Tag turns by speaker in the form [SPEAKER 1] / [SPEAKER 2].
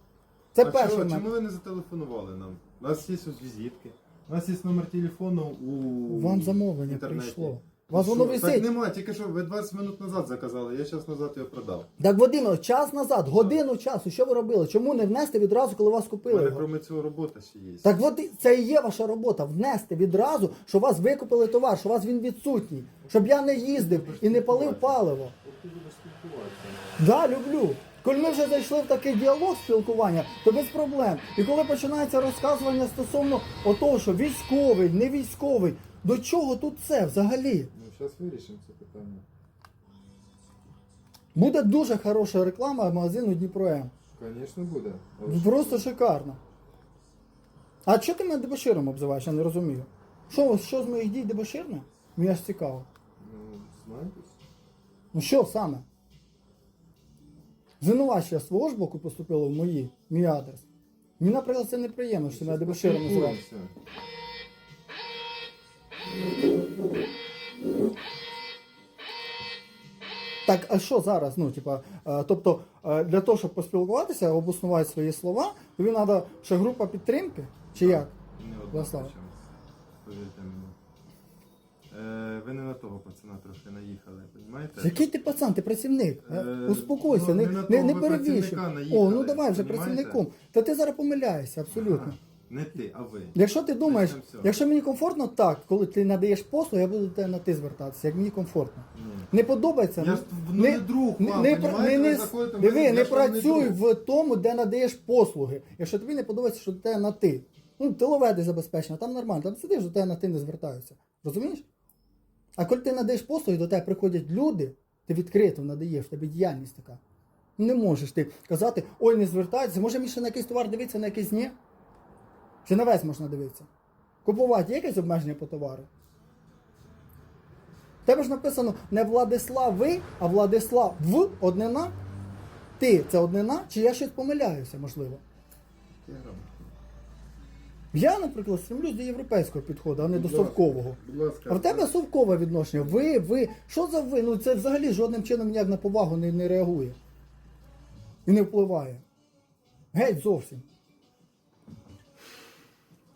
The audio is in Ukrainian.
[SPEAKER 1] Це
[SPEAKER 2] а
[SPEAKER 1] перший
[SPEAKER 2] чого,
[SPEAKER 1] момент.
[SPEAKER 2] чому ви не зателефонували нам? У нас є ось візитки. У нас є номер телефону у
[SPEAKER 1] Вам замовлення
[SPEAKER 2] інтернеті.
[SPEAKER 1] прийшло. У вас
[SPEAKER 2] Що?
[SPEAKER 1] воно
[SPEAKER 2] Так
[SPEAKER 1] висить.
[SPEAKER 2] нема, тільки що ви 20 минут назад заказали, я зараз назад його продав.
[SPEAKER 1] Так, Вадиме, час назад, годину часу, що ви робили? Чому не внести відразу, коли вас
[SPEAKER 2] У
[SPEAKER 1] купили?
[SPEAKER 2] мене,
[SPEAKER 1] його?
[SPEAKER 2] крім цього, робота ще є.
[SPEAKER 1] Так от це і є ваша робота. Внести відразу, що у вас викупили товар, що у вас він відсутній, щоб я не їздив і не палив паливо.
[SPEAKER 2] От ти будеш спілкуватися.
[SPEAKER 1] Да, люблю. Коли ми вже зайшли в такий діалог спілкування, то без проблем. І коли починається розказування стосовно того, що військовий, не військовий, до чого тут це взагалі?
[SPEAKER 2] Ну, зараз вирішимо це питання.
[SPEAKER 1] Буде дуже хороша реклама магазину Дніпро М.
[SPEAKER 2] Звісно, буде.
[SPEAKER 1] Просто шикарно. А чого ти мене дебоширом обзиваєш, я не розумію. Що, що з моїх дій дебоширне? Мені аж цікаво.
[SPEAKER 2] Ну, знаєтесь?
[SPEAKER 1] Ну що саме? Звинувачення свого ж боку поступило в мої, мій адрес. Мені, наприклад, це неприємно, що мене дебоширом називаєш. Так, а що зараз? Ну, типа, е, тобто, е, для того, щоб поспілкуватися, обоснувати свої слова, тобі треба ще група підтримки? Чи як?
[SPEAKER 2] Не одна
[SPEAKER 1] Владислав.
[SPEAKER 2] причому. Повірте мені. Е, ви не на того пацана трошки наїхали, розумієте?
[SPEAKER 1] Який ти пацан, ти працівник? е?
[SPEAKER 2] Е,
[SPEAKER 1] Успокойся,
[SPEAKER 2] ну,
[SPEAKER 1] не,
[SPEAKER 2] не на
[SPEAKER 1] не,
[SPEAKER 2] того
[SPEAKER 1] не
[SPEAKER 2] ви
[SPEAKER 1] перевішуй.
[SPEAKER 2] працівника
[SPEAKER 1] О, ну давай вже
[SPEAKER 2] понімаєте?
[SPEAKER 1] працівником. Та ти зараз помиляєшся, абсолютно.
[SPEAKER 2] Ага. Не ти, а ви.
[SPEAKER 1] Якщо ти думаєш,
[SPEAKER 2] Почнемо з цього.
[SPEAKER 1] якщо мені комфортно так, коли ти надаєш послуги, я буду до тебе на ти звертатися, як мені комфортно. Не подобається.
[SPEAKER 2] Я
[SPEAKER 1] ну,
[SPEAKER 2] ж ну, не друг вам,
[SPEAKER 1] не,
[SPEAKER 2] понімаєте?
[SPEAKER 1] не,
[SPEAKER 2] Ви
[SPEAKER 1] не,
[SPEAKER 2] заходите в
[SPEAKER 1] диви,
[SPEAKER 2] мене,
[SPEAKER 1] не
[SPEAKER 2] я ж вам не
[SPEAKER 1] працюй
[SPEAKER 2] друг.
[SPEAKER 1] в тому, де надаєш послуги. Якщо тобі не подобається, що до тебе на ти. Ну, тиловеди забезпечено, там нормально, там сидиш, до тебе на ти не звертаються. Розумієш? А коли ти надаєш послуги, до тебе приходять люди, ти відкрито надаєш, тебе діяльність така. Не можеш ти казати, ой, не звертайтеся, може мені ще на якийсь товар дивитися, на якийсь ні? Чи на весь можна дивитися? Купувати є якесь обмеження по товару? В тебе ж написано не Владислави, а Владислав в однина. Ти це однина, чи я щось помиляюся, можливо? Я, наприклад, стремлюсь до європейського підходу, а не до совкового.
[SPEAKER 2] Будь ласка.
[SPEAKER 1] А в тебе совкове відношення. Ви, ви. Що за ви? Ну це взагалі жодним чином ніяк на повагу не, не реагує. І не впливає. Геть зовсім.